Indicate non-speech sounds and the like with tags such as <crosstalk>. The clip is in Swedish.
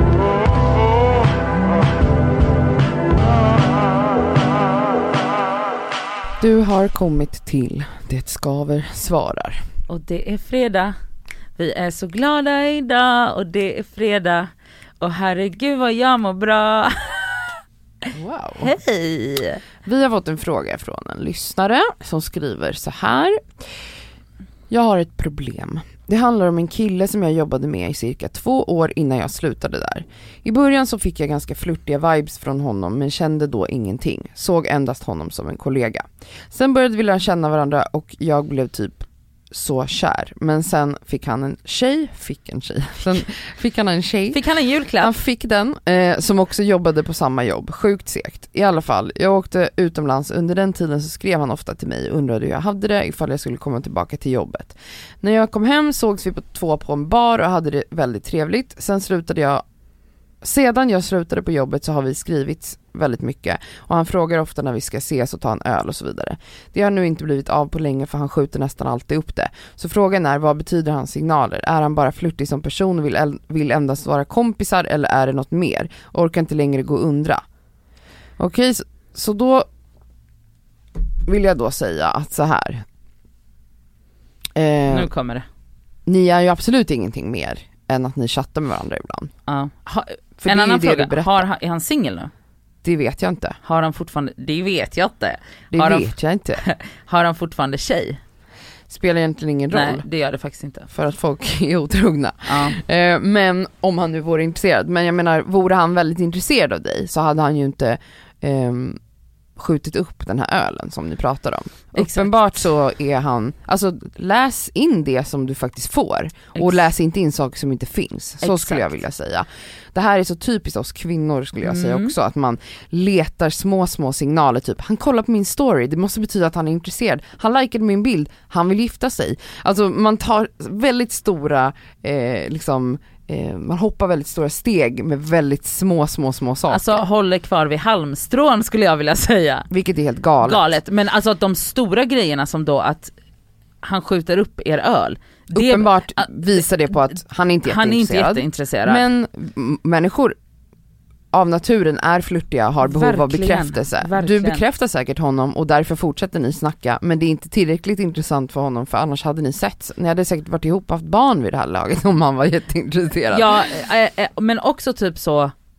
Du har kommit till Det skaver svarar. Och det är fredag. Vi är så glada idag och det är fredag. Och herregud vad jag mår bra. <laughs> Wow. Hej! Vi har fått en fråga från en lyssnare som skriver så här. Jag har ett problem. Det handlar om en kille som jag jobbade med i cirka två år innan jag slutade där. I början så fick jag ganska flörtiga vibes från honom men kände då ingenting. Såg endast honom som en kollega. Sen började vi lära känna varandra och jag blev typ så kär. Men sen fick han en tjej, fick en tjej, sen fick han en tjej. Fick han en Han julklapp? fick den, eh, som också jobbade på samma jobb. Sjukt segt. I alla fall, jag åkte utomlands. Under den tiden så skrev han ofta till mig och undrade hur jag hade det, ifall jag skulle komma tillbaka till jobbet. När jag kom hem sågs vi på två på en bar och hade det väldigt trevligt. Sen slutade jag sedan jag slutade på jobbet så har vi skrivit väldigt mycket och han frågar ofta när vi ska ses och ta en öl och så vidare. Det har nu inte blivit av på länge för han skjuter nästan alltid upp det. Så frågan är vad betyder hans signaler? Är han bara flörtig som person och vill, el- vill endast vara kompisar eller är det något mer? Orkar inte längre gå och undra. Okej, så, så då vill jag då säga att så här. Eh, Nu kommer det. ni är ju absolut ingenting mer än att ni chattar med varandra ibland. Ja. Ha, För en det är ju annan det du fråga, berättar. har han, är han singel nu? Det vet jag inte. Har han fortfarande, det vet jag inte. Det Har de- vet jag inte. Har han fortfarande tjej? Spelar egentligen ingen roll. Nej det gör det faktiskt inte. För att folk <laughs> är otrogna. Ja. Eh, men om han nu vore intresserad. Men jag menar, vore han väldigt intresserad av dig så hade han ju inte ehm, skjutit upp den här ölen som ni pratar om. Exakt. Uppenbart så är han, alltså läs in det som du faktiskt får och Ex- läs inte in saker som inte finns. Så skulle jag Exakt. vilja säga. Det här är så typiskt oss kvinnor skulle jag säga Mm. också, att man letar små, små signaler. Typ, han kollar på min story, det måste betyda att han är intresserad. Han likade min bild, han vill gifta sig. Alltså man tar väldigt stora, eh, liksom, eh, man hoppar väldigt stora steg med väldigt små, små, små saker. Alltså håller kvar vid halmstrån skulle jag vilja säga. vilket är helt galet. Galet. Men alltså att de stora grejerna som då att han skjuter upp er öl. Det, Uppenbart visar det på att han inte är han är inte jätteintresserad. jätteintresserad. Men m- människor av naturen är flörtiga, har behov av Verkligen, bekräftelse. verkligen. Du bekräftar säkert honom och därför fortsätter ni snacka men det är inte tillräckligt intressant för honom för annars hade ni sett. Ni hade säkert varit ihop och haft barn vid det här laget om han var jätteintresserad. Ja, eh, eh, men också typ så,